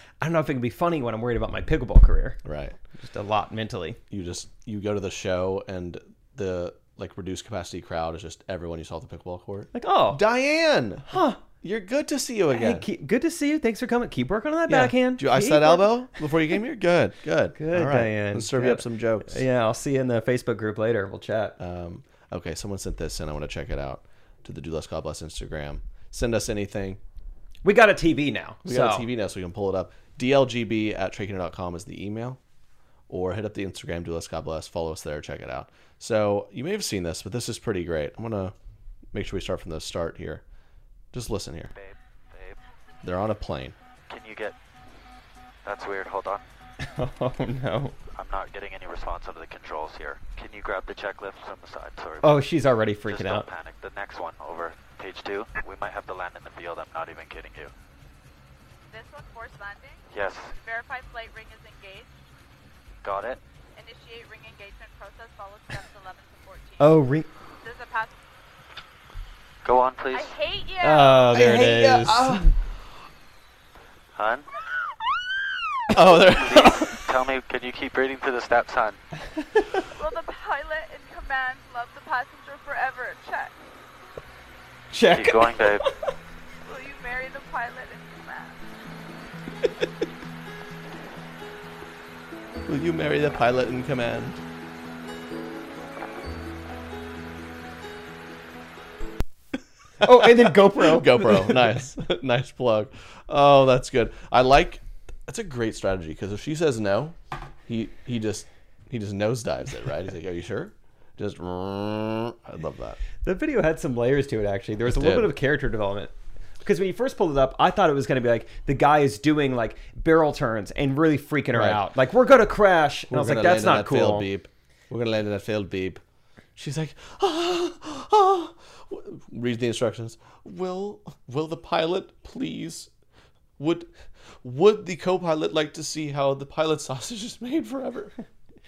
I don't know if it can be funny when I'm worried about my pickleball career. Right. Just a lot mentally. You just you go to the show, and the like reduced capacity crowd is just everyone you saw at the pickleball court. Like, oh, Diane, huh? You're good to see you hey, again. keep, good to see you. Thanks for coming. Keep working on that Yeah. backhand. Do I Keep said working- elbow before you came here? Good, good, Good, All Diane. Let's serve you Good. up some jokes. Yeah, I'll see you in the Facebook group later. We'll chat. Um, okay, someone sent this and I want to check it out to the Do Less God Bless Instagram. Send us anything. we got a TV now. We so got a TV now, so we can pull it up. DLGB at trakener.com is the email. Or hit up the Instagram, Do Less God Bless. Follow us there. Check it out. So you may have seen this, but this is pretty great. I'm going to make sure we start from the start here. Just listen here. Babe, babe, They're on a plane. can you get. That's weird, hold on. Oh no. I'm not getting any response under the controls here. Can you grab the checklist from the side? Sorry. Oh, she's already Just freaking don't out. panic. The next one, over. Page two. We might have to land in the field. I'm not even kidding you. This one's forced landing. Yes, Verify flight ring is engaged. got it. Initiate ring engagement process. Follow steps 11 to 14. Oh, re- There's a pass. Go on, please. I hate you. oh, there it is. Hun, Oh, there. tell me, can you keep reading through the stop sign? Will the pilot in command love the passenger forever? Check. Check. Keep going, babe. Will you marry the pilot in command? Will you marry the pilot in command? Oh, and then GoPro. GoPro. nice. nice plug. Oh, that's good. I like that's a great strategy because if she says no, he he just he just nosedives it, right? He's like, Are you sure? Just I love that. The video had some layers to it, actually. There was a little did. bit of character development. Because when you first pulled it up, I thought it was going to be like the guy is doing like barrel turns and really freaking her Right. out. Like, we're going to crash. And I We're was like, gonna that's land not in that Failed cool. beep. We're gonna land in that failed beep. She's like, ah, ah. W- Reads the instructions. Will will the pilot please? Would would the co-pilot like to see how the pilot sausage is made forever?